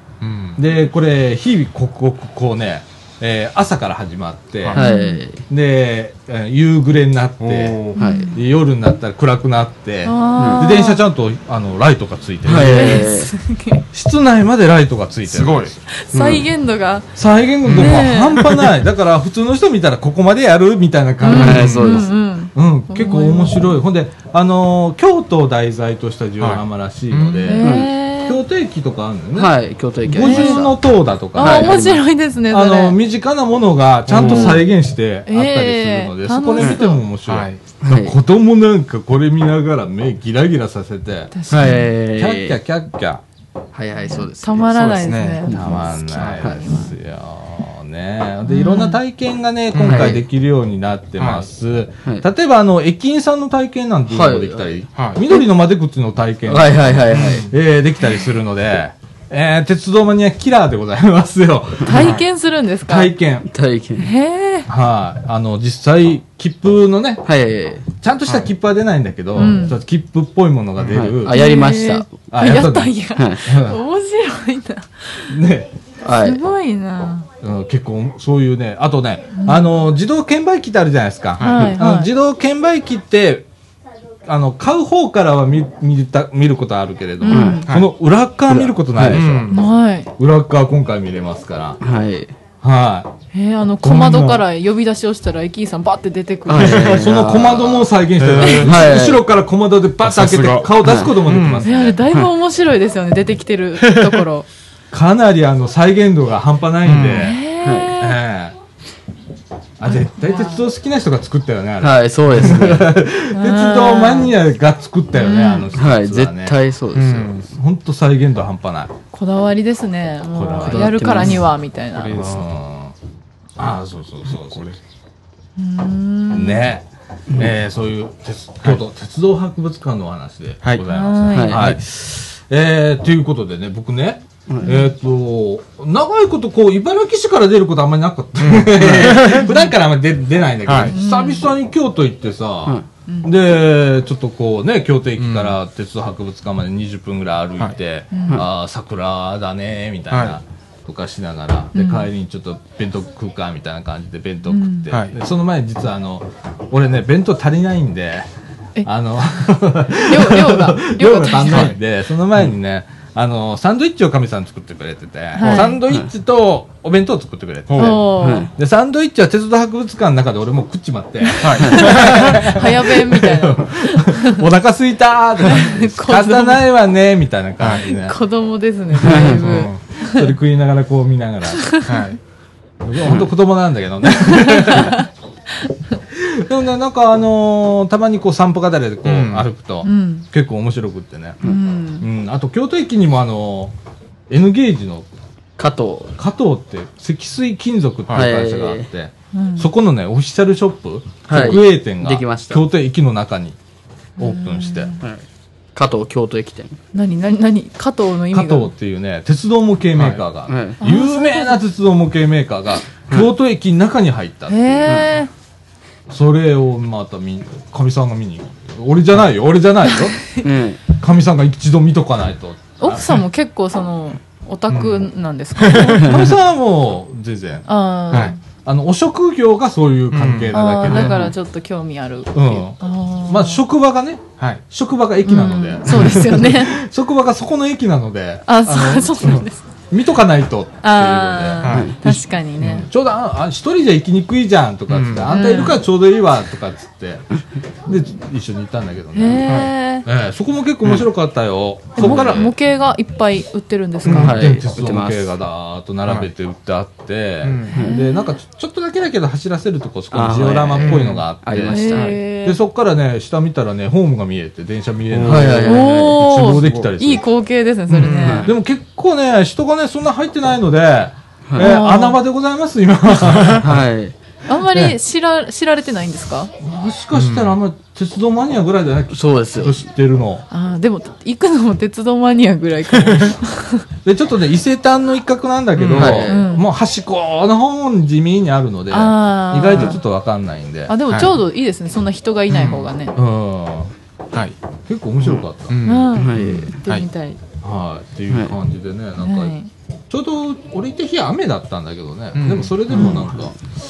うんでこれ日々刻々こうね、えー朝から始まって、い。はい。でえー夕暮れになっおてーはい。で夜になったら暗くなってであー電車ちゃんとあのライトがついてる、はいえすげえ室内までライトがついてるすごい再現度が。再現度がねえ半端 ない、だから普通の人見たらここまでやるみたいな感じはい、そううです。んうん。うん、結構面白いほんで、あのー京都を題材としたジオラマらしいので、ええ京都駅とかあるんだよね、はい、京都駅あ五りまし重た。の塔だとか、あ、あ面白いですね、そのれ。身近なものがちゃんと再現してあったりするので、うんそこで見ても面白い、はいはい子供なんかこれ見ながら目ギラギラさせて確かはに。キい。ャッキャキャッキャはいはい、そうです。たまらないですそうねで。たまんないですよ。ね、でいろんな体験がね、今回できるようになってます。はいは例えばあの駅員さんの体験なんていうのもできたり、はいはい緑のまで口の体験、はいはいはいはい。えーできたりするので、えー鉄道マニアキラーでございますよ。体験するんですか体験。体験。へえ。はい、あ。の、実際、切符のね、はい。ちゃんとした切符は出ないんだけど、うんちょっと切符っぽいものが出る。はいあやりましたへえああ、ややったっのたんや。面白いねはな。すい。ごいな。うん結構そういうねあとね、あの自動券売機ってあるじゃないですか、はいあのはい自動券売機ってあの買う方からは見見た見ることはあるけれども、うんこの裏側見ることないでしょ、うんはい。裏側今回見れますからはい。はえー、あの小窓から呼び出しをしたら駅員さんバーって出てくる、はいい、その小窓も再現してる、へーはい後ろから小窓でバッと開けさすてが顔出すこともできます、えーあれだいぶ面白いですよね出てきてると ころかなりあの再現度が半端ないんで、ええー、えあ絶対鉄道好きな人が作ったよねあれはい、そうですね。 鉄道マニアが作ったよね、あの施設は、ねはい、絶対そうですよ。ほんと再現度半端ないこだわりですねもこだわうりやるからにはみたいなこれですああそうそうそうそうこねえーそういう鉄京都鉄道博物館のお話でございますはねいはいえーということでね僕ねえっと長いことこう茨城市から出ることあんまりなかった 普段からあんまり出出ないんだはいけど久々に京都行ってさでちょっとこうね京都駅から鉄道博物館まで20分ぐらい歩いてあー桜だねみたいはなとかしながらで帰りにちょっと弁当食うかみたいな感じで弁当食って、うんはいでその前に実はあの俺ね弁当足りないんでえあの量量が量量がが足足りりなないいんでその前にね、あのサンドイッチをかみさん作ってくれてて、はいサンドイッチとお弁当を作ってくれてて、おーはいでサンドイッチは鉄道博物館の中で俺もう食っちまって。早弁みたいな お腹すいたーって感じで子供仕方ないわねみたいな感じで、ね、子供ですねだいぶ、それ食いながらこう見ながらはい本当子供なんだけど ね。でもね、なんかあのーたまにこう散歩がたりでこううん歩くと、うん結構面白くってね。ううんん、あと京都駅にもあのー N ゲージの加藤。加藤って積水金属っていう会社があって、うんそこのね、オフィシャルショップ、はい直営店ができました京都駅の中にオープンして、加藤京都駅 店。何何何加藤の意加味が藤っていうね、鉄道模型メーカーが、はいはい有名な鉄道模型メーカーが京都駅の中に入ったっていう。へえそれをまたみかみさんが見に行く俺じゃないよ俺じゃないようん。かみさんが一度見とかないと 奥さんも結構そのオタクなんですか、かみさんはもう全然あー、はいあのお職業がそういう関係なあだーけで、だからちょっと興味あるっていう、うんあーまあ職場がねはい職場が駅なので、うんそうですよね 職場がそこの駅なのであのそうそうなんです見とかないとっていうのであはいあ確かにね、ちょうどああ一人じゃ行きにくいじゃんとかっつって、うんあんたいるからちょうどいいわとかっつって、で一緒に行ったんだけどへね、えええそこも結構面白かったよ、そこから模型がいっぱい売ってるんですか、はいで鉄道模型がだーっと並べて売ってあって、うんでなんかちょちょっとだけだけど走らせるとこそこあにージオラマっぽいのがあって、はいはいはいありましたへーでそこからね下見たらねホームが見えて電車見えるのはいはいはい一お望おできたりするいい光景ですねそれね、でも結構ね人がねそんな入ってないのでえー穴場でございます、今。もはい。あんまり知ら知られてないんですかしかしたら、あんまり鉄道マニアぐらいじゃないきっそうですよと。知ってるの。ああでも行くのも鉄道マニアぐらいかもで、ちょっとね、伊勢丹の一角なんだけど、うんはいもう端っこの方に地味にあるので、意あー外とちょっとわかんないんで。あでもちょうどいいですねそんな人がいない方がねうん。はい。結構面白かっう。た。うんん、は行い。ってみたい、はい。っていう感じでね、なんか、はいちょうど俺行った日は雨だったんだけどね、うんでもそれでもなんか、